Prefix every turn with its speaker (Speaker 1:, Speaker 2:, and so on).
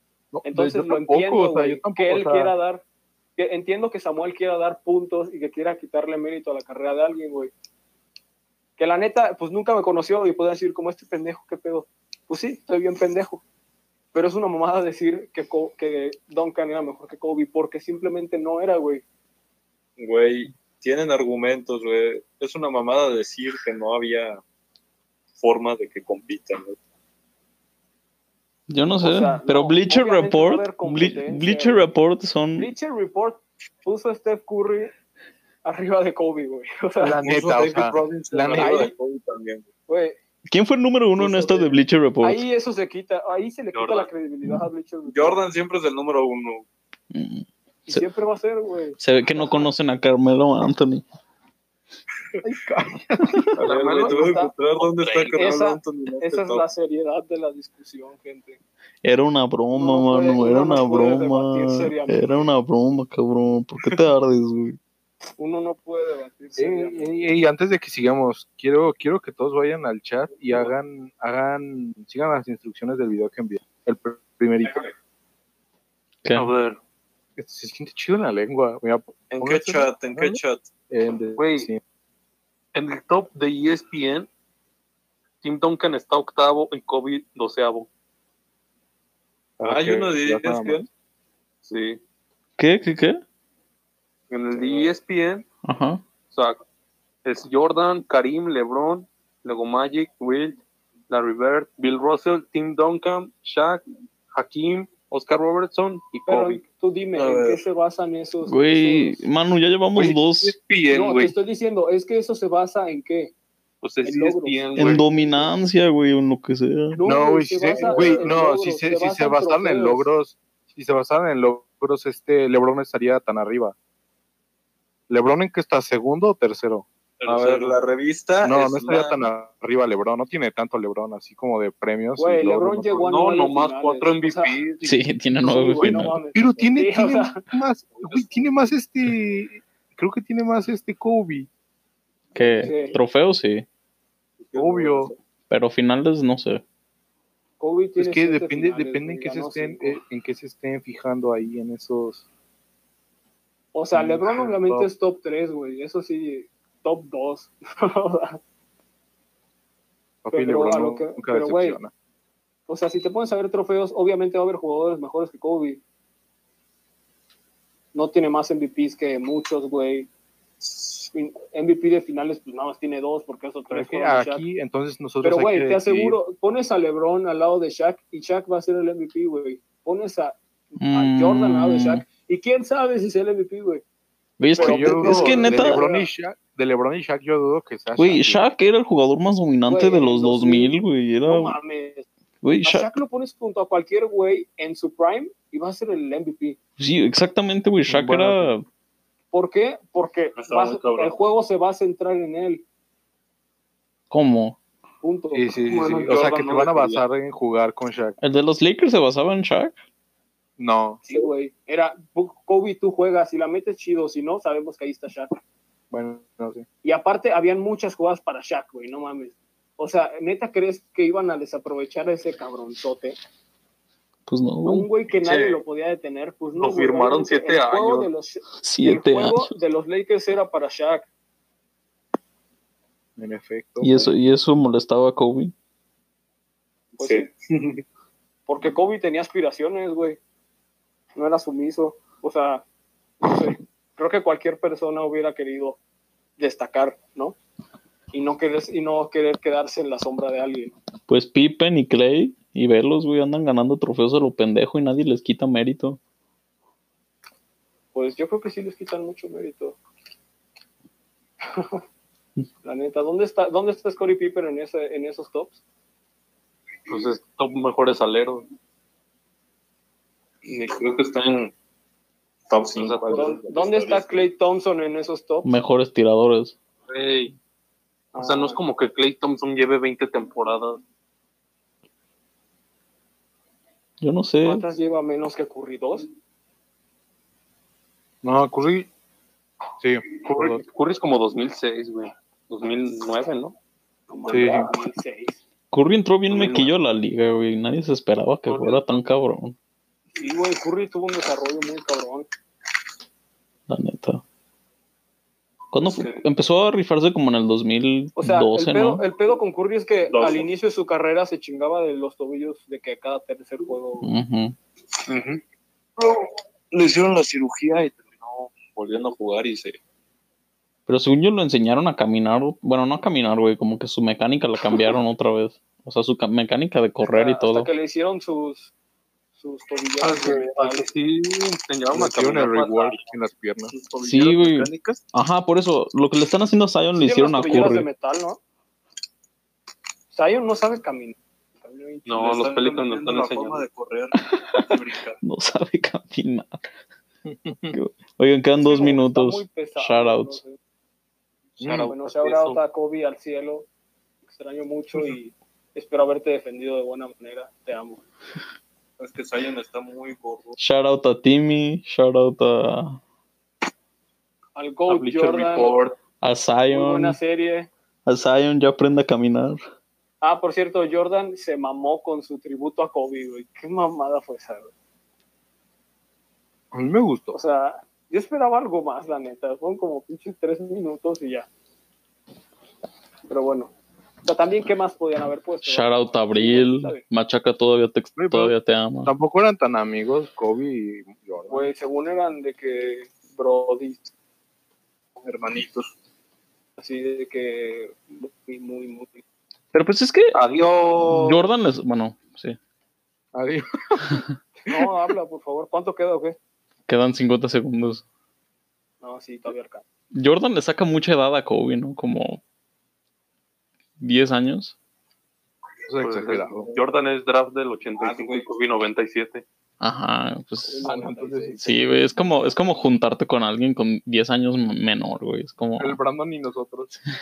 Speaker 1: No, pues
Speaker 2: Entonces
Speaker 1: yo
Speaker 2: lo
Speaker 1: tampoco,
Speaker 2: entiendo,
Speaker 1: o sea,
Speaker 2: güey,
Speaker 1: yo tampoco,
Speaker 2: que
Speaker 1: o
Speaker 2: él
Speaker 1: sea,
Speaker 2: quiera dar, que entiendo que Samuel quiera dar puntos y que quiera quitarle mérito a la carrera de alguien, güey. Que la neta, pues nunca me conoció y puede decir, como este pendejo, qué pedo. Pues sí, estoy bien pendejo. Pero es una mamada decir que, Co- que Duncan era mejor que Kobe porque simplemente no era, güey.
Speaker 3: Güey, tienen argumentos, güey. Es una mamada decir que no había forma de que compitan, güey.
Speaker 4: Yo no sé,
Speaker 2: O sea,
Speaker 4: pero
Speaker 2: no,
Speaker 4: Bleacher
Speaker 2: obviamente va a
Speaker 4: Report,
Speaker 2: haber competencia,
Speaker 4: Ble- Bleacher
Speaker 2: güey.
Speaker 4: Report son
Speaker 2: Bleacher Report puso a Steph Curry arriba de Kobe, güey. O sea,
Speaker 1: La neta, o
Speaker 3: David
Speaker 1: sea,
Speaker 3: Robinson
Speaker 1: la
Speaker 3: arriba
Speaker 2: neta.
Speaker 3: de Kobe también, güey.
Speaker 2: güey,
Speaker 4: ¿Quién fue el número uno en
Speaker 3: Justo,
Speaker 4: esta de
Speaker 3: güey.
Speaker 4: Bleacher Report?
Speaker 2: ahí eso se quita, ahí se le quita
Speaker 5: Jordan.
Speaker 2: la credibilidad a Bleacher Report.
Speaker 3: Jordan siempre es el número uno.
Speaker 4: Mm,
Speaker 2: Y
Speaker 4: se-
Speaker 2: siempre va a ser, güey.
Speaker 4: Se ve que no conocen a Carmelo Anthony.
Speaker 3: A ver, güey,
Speaker 2: Carmelo
Speaker 3: te voy a
Speaker 2: está-
Speaker 3: encontrar dónde está Carmelo
Speaker 2: Esa-
Speaker 3: Anthony en este
Speaker 2: Esa es
Speaker 3: top.
Speaker 2: la seriedad de la discusión, gente.
Speaker 4: Era una broma,
Speaker 2: No puede-
Speaker 4: mano,
Speaker 2: uno
Speaker 4: era
Speaker 2: no
Speaker 4: una
Speaker 2: puede
Speaker 4: broma.
Speaker 2: debatir seriamente.
Speaker 4: Era una broma, cabrón. ¿Por qué tardes, güey?
Speaker 2: Uno no puede debatir
Speaker 1: Ey,
Speaker 2: seriamente.
Speaker 1: ey, ey, Eh, antes de que sigamos, quiero, quiero que todos vayan al chat y hagan, hagan, sigan las instrucciones del video que envié. El pr- primerito. Este,
Speaker 4: ¿Qué?
Speaker 5: A ver,
Speaker 1: Se siente chido en la lengua. Mira,
Speaker 3: ¿En
Speaker 1: Uno
Speaker 3: qué
Speaker 1: es el-
Speaker 3: chat? ¿En qué
Speaker 1: ¿no?
Speaker 3: chat?
Speaker 1: en de-
Speaker 5: Güey.
Speaker 1: sí.
Speaker 5: en el top de E ESPN, Tim Duncan está octavo y Kobe doceavo.
Speaker 1: Ah,
Speaker 3: Hay
Speaker 1: ok,
Speaker 3: uno de
Speaker 1: ya nada más.
Speaker 3: ESPN.
Speaker 5: Sí.
Speaker 4: ¿Qué? ¿Qué? ¿Qué?
Speaker 5: En el de E ESPN,
Speaker 4: Ajá.
Speaker 5: O sea, es Jordan, Karim, LeBron, luego Magic, Will, Larry Bird, Bill Russell, Tim Duncan, Shaq, Hakim, Oscar Robertson y
Speaker 2: Pero
Speaker 5: Kobe.
Speaker 2: tú dime,
Speaker 3: A
Speaker 2: ¿en
Speaker 3: ver.
Speaker 2: qué se basan esos?
Speaker 4: Güey,
Speaker 2: esos-
Speaker 4: Manu, ya llevamos
Speaker 5: Güey,
Speaker 4: dos.
Speaker 5: ESPN,
Speaker 2: No, te
Speaker 5: güey.
Speaker 2: estoy diciendo, es que eso se basa en qué.
Speaker 5: Pues es
Speaker 2: en logros.
Speaker 5: ESPN,
Speaker 4: En
Speaker 5: güey.
Speaker 4: dominancia, güey, o en lo que sea.
Speaker 1: No, güey, si
Speaker 2: se
Speaker 1: se-
Speaker 2: basa
Speaker 1: güey,
Speaker 2: en
Speaker 1: no,
Speaker 2: logros,
Speaker 1: si se, si
Speaker 2: basa
Speaker 1: se basaran en
Speaker 2: trofeos.
Speaker 1: logros, si se basaran en logros, este LeBron no estaría tan arriba. LeBron en que está segundo o tercero.
Speaker 3: A ver, la revista.
Speaker 1: No,
Speaker 3: Ah, es
Speaker 1: no estaría
Speaker 3: la-
Speaker 1: tan arriba LeBron, no tiene tanto LeBron así como de premios. y
Speaker 2: Güey,
Speaker 1: logros,
Speaker 2: LeBron
Speaker 1: no
Speaker 2: llegó a
Speaker 5: No,
Speaker 2: nueve
Speaker 5: nomás
Speaker 2: finales,
Speaker 5: cuatro
Speaker 2: o sea,
Speaker 5: MVP.
Speaker 4: Sí, tiene nueve
Speaker 2: güey, no
Speaker 4: finales.
Speaker 2: mames.
Speaker 1: Pero tiene,
Speaker 2: Sí, o
Speaker 1: tiene
Speaker 2: sea,
Speaker 1: más, güey, tiene más este, creo que tiene más este Kobe,
Speaker 4: ¿Qué?
Speaker 2: Sí.
Speaker 4: Trofeos, sí.
Speaker 1: obvio.
Speaker 4: Pero finales, no sé.
Speaker 2: Kobe
Speaker 1: Es
Speaker 2: tiene
Speaker 1: pues que
Speaker 2: siete
Speaker 1: depende,
Speaker 2: finales,
Speaker 1: depende en
Speaker 2: güey,
Speaker 1: qué se
Speaker 2: ganó
Speaker 1: estén,
Speaker 2: cinco.
Speaker 1: eh, en qué se estén fijando ahí en esos.
Speaker 2: O sea, LeBron
Speaker 1: Mm,
Speaker 2: obviamente
Speaker 1: top.
Speaker 2: es top 3, güey. Eso sí, top 2.
Speaker 5: Papi
Speaker 2: Pero
Speaker 5: LeBron
Speaker 2: a lo
Speaker 5: no-
Speaker 2: que-
Speaker 5: nunca
Speaker 2: pero, güey,
Speaker 5: decepciona.
Speaker 2: o sea, si te pones a ver trofeos, obviamente va a haber jugadores mejores que Kobe. No tiene más MVPs que muchos, güey. Fin- MVP de finales, pues nada más tiene dos, porque esos
Speaker 1: Pero
Speaker 2: tres
Speaker 1: es que
Speaker 2: fueron de Shaq.
Speaker 1: aquí, entonces nosotros.
Speaker 2: Pero,
Speaker 1: hay que
Speaker 2: güey, te
Speaker 1: decidir-
Speaker 2: aseguro, pones a LeBron al lado de Shaq y Shaq va a ser el MVP, güey. Pones a, a
Speaker 4: Mm.
Speaker 2: Jordan ah, al lado de Shaq y quién sabe si es el MVP, güey.
Speaker 4: Güey, es,
Speaker 1: Pero
Speaker 4: que,
Speaker 1: yo
Speaker 4: es que
Speaker 1: dudo- De
Speaker 4: neta,
Speaker 1: LeBron, y Shaq, de LeBron y Shaq, yo dudo que sea.
Speaker 4: güey,
Speaker 1: Shaq,
Speaker 4: Shaq era el jugador más dominante
Speaker 2: Güey,
Speaker 4: de los
Speaker 2: no
Speaker 4: 2000, güey.
Speaker 2: No
Speaker 4: Era,
Speaker 2: mames.
Speaker 4: güey,
Speaker 2: A
Speaker 4: Shaq.
Speaker 2: Shaq lo pones junto a cualquier güey en su prime y va a ser el MVP.
Speaker 4: Sí, exactamente, güey. Shaq
Speaker 1: Bueno,
Speaker 4: era.
Speaker 2: ¿Por qué? Porque
Speaker 3: Está
Speaker 2: vas-
Speaker 3: Pues, muy cabrón.
Speaker 2: el juego se va a centrar en él.
Speaker 4: ¿Cómo?
Speaker 2: Punto.
Speaker 1: Sí, sí, sí,
Speaker 3: Bueno,
Speaker 1: sí. O sea,
Speaker 3: Jordan
Speaker 1: que te
Speaker 3: no
Speaker 1: van a
Speaker 3: lo quería.
Speaker 1: basar en jugar con Shaq.
Speaker 4: ¿El de los Lakers se basaba en Shaq?
Speaker 1: No.
Speaker 2: Sí, güey. Era Kobe, tú juegas, si la metes chido, si no, sabemos que ahí está Shaq.
Speaker 1: Bueno, no sé.
Speaker 2: Y aparte, habían muchas jugadas para Shaq, güey, no mames. O sea, ¿neta crees que iban a desaprovechar a ese cabronzote?
Speaker 4: Pues no,
Speaker 2: A Un
Speaker 4: güey.
Speaker 2: güey que nadie
Speaker 5: Sí.
Speaker 2: lo podía detener, pues no.
Speaker 5: Lo
Speaker 2: güey,
Speaker 5: firmaron
Speaker 2: realmente
Speaker 5: siete
Speaker 2: el juego
Speaker 5: años.
Speaker 2: de los-
Speaker 4: Siete
Speaker 2: el juego
Speaker 4: años.
Speaker 2: de los Lakers era para Shaq.
Speaker 1: En efecto.
Speaker 4: Y eso, y eso molestaba a Kobe.
Speaker 2: Pues
Speaker 3: Sí.
Speaker 2: sí. Porque Kobe tenía aspiraciones, güey. No era sumiso. O sea, no sé, creo que cualquier persona hubiera querido destacar, ¿no? Y no, querer, y no querer quedarse en la sombra de alguien.
Speaker 4: Pues Pippen y Clay y Velos, güey, andan ganando trofeos a lo pendejo y nadie les quita mérito.
Speaker 2: Pues yo creo que sí les quitan mucho mérito. la neta, ¿dónde está, dónde está Scottie Pippen en, ese, en esos tops?
Speaker 5: Pues es top mejores aleros.
Speaker 3: Y creo que está en top 5.
Speaker 2: ¿Dónde, dónde está Clay Thompson en esos tops?
Speaker 4: Mejores tiradores.
Speaker 5: Ey, O sea, no es
Speaker 2: Ah.
Speaker 5: como que Clay Thompson lleve 20 temporadas.
Speaker 4: Yo no sé.
Speaker 2: ¿Cuántas lleva menos que Curry? ¿Dos?
Speaker 1: No, Curry. Sí,
Speaker 5: Curry, Curry es como 2006, güey. 2009, ¿no?
Speaker 2: No mames,
Speaker 1: Sí.
Speaker 2: 2006.
Speaker 4: Curry entró bien
Speaker 5: 2009.
Speaker 4: mequillo a la liga, güey. Nadie se esperaba que
Speaker 5: Curry.
Speaker 4: fuera tan cabrón,
Speaker 2: Sí, güey, Curry tuvo un desarrollo muy cabrón.
Speaker 4: la neta. ¿Cuándo fu- empezó a rifarse como en el 2012,
Speaker 2: O sea, el, pedo,
Speaker 4: no?
Speaker 2: el pedo con Curry es que
Speaker 3: Doce.
Speaker 2: al inicio de su carrera se chingaba de los tobillos de que cada tercer juego.
Speaker 4: Mm, Ujú.
Speaker 3: Le hicieron la cirugía y terminó volviendo a jugar y se.
Speaker 4: Pero según yo lo enseñaron a caminar, bueno, no a caminar, güey, como que su mecánica la cambiaron otra vez. O sea, su ca- mecánica de correr y
Speaker 2: hasta-
Speaker 4: todo.
Speaker 2: Hasta que le hicieron sus, sus
Speaker 5: Ah,
Speaker 2: tobillas.
Speaker 5: sí, ah, que sí, enseñaron a
Speaker 1: tiene
Speaker 5: caminar
Speaker 1: el reward
Speaker 5: fatal.
Speaker 1: en las piernas.
Speaker 4: Sí, güey. Ajá, por eso, lo que le están haciendo a Zion le hicieron a
Speaker 2: de
Speaker 4: Curry.
Speaker 2: metal, ¿no? Zion no sabe caminar.
Speaker 5: No, los Pelicans nos están
Speaker 3: la
Speaker 5: enseñando.
Speaker 3: forma de correr y brincar.
Speaker 4: No sabe caminar. Oigan, quedan dos
Speaker 2: Como que está
Speaker 4: minutos.
Speaker 2: muy pesado,
Speaker 4: Shoutouts.
Speaker 2: no sé.
Speaker 5: Shout out.
Speaker 2: Bueno, shoutout a Kobe al cielo. Extraño mucho y espero haberte defendido de buena manera. Te amo.
Speaker 3: Es que Zion está muy gordo.
Speaker 4: Shout out a Timmy, shout out a,
Speaker 2: Al
Speaker 5: A
Speaker 2: Gold
Speaker 5: Bleacher
Speaker 2: Jordan.
Speaker 5: Report.
Speaker 4: a
Speaker 2: Muy
Speaker 4: Zion.
Speaker 2: buena serie.
Speaker 4: A Zion ya aprende a caminar.
Speaker 2: Ah, por cierto, Jordan se mamó con su tributo a Kobe, güey. Qué mamada fue esa, güey.
Speaker 1: A mí me gustó.
Speaker 2: O sea, yo esperaba algo más, la neta. Fueron como pinches tres minutos y ya. Pero bueno. O sea, también, ¿qué más podían haber puesto?
Speaker 4: Shout out a Abril.
Speaker 2: Está bien.
Speaker 4: Machaca todavía te,
Speaker 1: Güey,
Speaker 4: todavía te ama.
Speaker 1: Tampoco eran tan amigos Kobe y Jordan.
Speaker 2: Güey, según eran de que Brody,
Speaker 3: Hermanitos.
Speaker 2: así de que muy, muy, muy.
Speaker 4: Pero pues es que
Speaker 5: Adiós.
Speaker 4: Jordan les. Bueno, sí.
Speaker 1: Adiós.
Speaker 2: No, habla, por favor. ¿Cuánto queda, güey?
Speaker 4: Quedan 50 segundos.
Speaker 2: No, sí, todavía acá.
Speaker 4: Jordan le saca mucha edad a Kobe, ¿no? Como 10 años.
Speaker 1: Eso es
Speaker 5: Pues,
Speaker 1: exagerado.
Speaker 5: Jordan es draft del 85
Speaker 3: Ah,
Speaker 5: y Kobe 97.
Speaker 4: Ajá, pues.
Speaker 2: eh,
Speaker 1: Ah, no, entonces sí.
Speaker 4: Sí, güey, es como, es como juntarte con alguien con 10 años m- menor, güey. Es como.
Speaker 1: El Brandon y nosotros.